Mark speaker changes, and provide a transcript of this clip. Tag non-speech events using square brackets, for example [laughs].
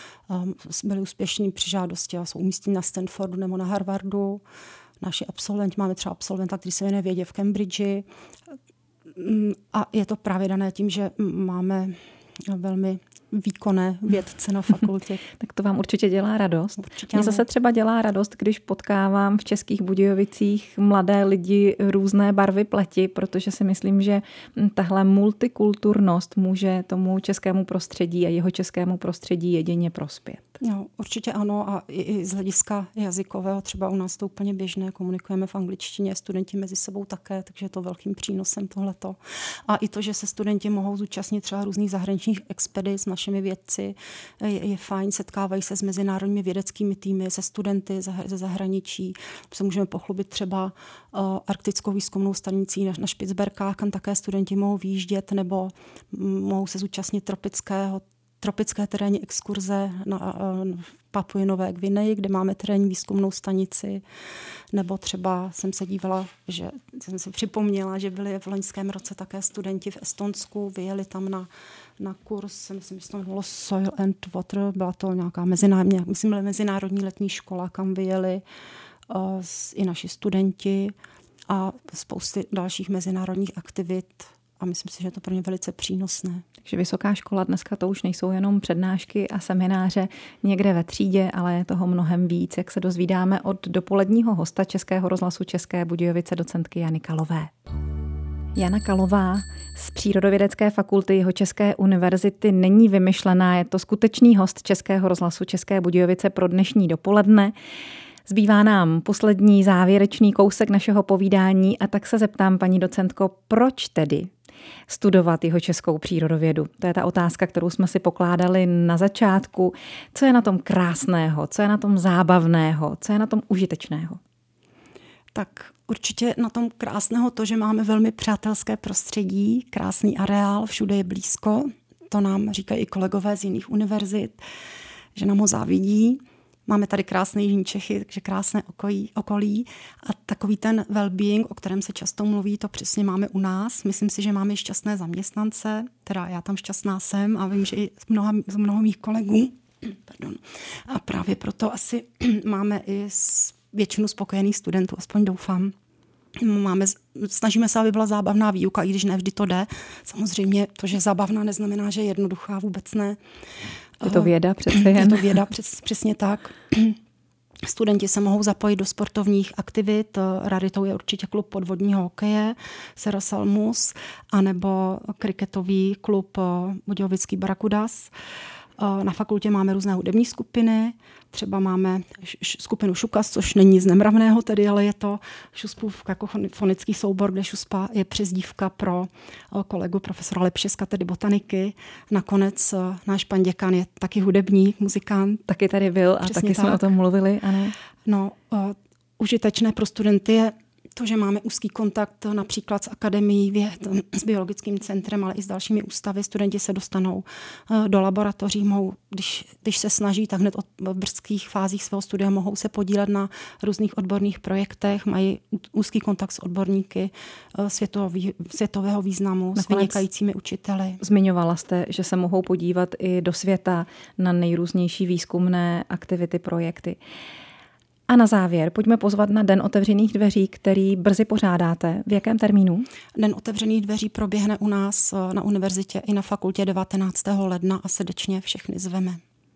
Speaker 1: um, byli úspěšní při žádosti a jsou umístěni na Stanfordu nebo na Harvardu naši absolventi, máme třeba absolventa, který se věnuje vědě v Cambridge mm, a je to právě dané tím, že máme velmi výkonné vědce na fakultě. [laughs]
Speaker 2: tak to vám určitě dělá radost. Určitě Mně zase třeba dělá radost, když potkávám v Českých Budějovicích mladé lidi různé barvy pleti, protože si myslím, že tahle multikulturnost může tomu českému prostředí a jeho českému prostředí jedině prospět.
Speaker 1: No, určitě ano a i, i z hlediska jazykového, třeba u nás to úplně běžné, komunikujeme v angličtině, studenti mezi sebou také, takže je to velkým přínosem tohleto. A i to, že se studenti mohou zúčastnit třeba různých zahraničních expedic našimi vědci, je, je fajn, setkávají se s mezinárodními vědeckými týmy, se studenty ze zahraničí, se můžeme pochlubit třeba uh, arktickou výzkumnou stanicí na, na Špicberkách, kam také studenti mohou výjíždět nebo mohou se zúčastnit tropického tropické terénní exkurze na eh, Papuji Nové Gvineji, kde máme terénní výzkumnou stanici, nebo třeba jsem se dívala, že jsem si připomněla, že byli v loňském roce také studenti v Estonsku, vyjeli tam na, na kurz, myslím, že to bylo Soil and Water, byla to nějaká mezinárodní, myslím, mezinárodní letní škola, kam vyjeli uh, i naši studenti a spousty dalších mezinárodních aktivit a myslím si, že je to pro ně velice přínosné.
Speaker 2: Takže vysoká škola dneska to už nejsou jenom přednášky a semináře někde ve třídě, ale je toho mnohem víc, jak se dozvídáme od dopoledního hosta Českého rozhlasu České Budějovice docentky Jany Kalové. Jana Kalová z Přírodovědecké fakulty jeho České univerzity není vymyšlená, je to skutečný host Českého rozhlasu České Budějovice pro dnešní dopoledne. Zbývá nám poslední závěrečný kousek našeho povídání a tak se zeptám, paní docentko, proč tedy studovat jeho českou přírodovědu? To je ta otázka, kterou jsme si pokládali na začátku. Co je na tom krásného, co je na tom zábavného, co je na tom užitečného?
Speaker 1: Tak určitě na tom krásného to, že máme velmi přátelské prostředí, krásný areál, všude je blízko. To nám říkají i kolegové z jiných univerzit, že nám ho závidí. Máme tady krásné Jižní Čechy, takže krásné okolí, okolí a takový ten well-being, o kterém se často mluví, to přesně máme u nás. Myslím si, že máme šťastné zaměstnance, teda já tam šťastná jsem a vím, že i z mnoha, z mnoha mých kolegů. [clears throat] Pardon. A právě proto asi [clears throat] máme i většinu spokojených studentů, aspoň doufám. Máme, snažíme se, aby byla zábavná výuka, i když nevždy to jde. Samozřejmě to, že zábavná neznamená, že je jednoduchá, vůbec ne.
Speaker 2: Je to věda přece jen.
Speaker 1: Je to věda, přes, přesně tak. [clears throat] Studenti se mohou zapojit do sportovních aktivit. Raritou je určitě klub podvodního hokeje Sera Salmus, anebo kriketový klub Budějovický Barakudas. Na fakultě máme různé hudební skupiny, třeba máme skupinu Šukas, což není z Nemravného tedy, ale je to Šuspův jako fonický soubor, kde Šuspa je přezdívka pro kolegu profesora Lepše z katedy botaniky. Nakonec náš pan děkan je taky hudebník, muzikant.
Speaker 2: Taky tady byl a Přesně taky tak. jsme o tom mluvili, ano.
Speaker 1: No, užitečné pro studenty je to, že máme úzký kontakt například s Akademií věd, s biologickým centrem, ale i s dalšími ústavy, studenti se dostanou eh, do laboratoří, mohou, když, když se snaží, tak hned od brzkých fázích svého studia mohou se podílet na různých odborných projektech, mají úzký kontakt s odborníky eh, světový, světového významu, Nakonec s vynikajícími učiteli.
Speaker 2: Zmiňovala jste, že se mohou podívat i do světa na nejrůznější výzkumné aktivity, projekty. A na závěr pojďme pozvat na Den otevřených dveří, který brzy pořádáte. V jakém termínu?
Speaker 1: Den otevřených dveří proběhne u nás eh, na univerzitě i na fakultě 19. ledna a srdečně všechny zveme.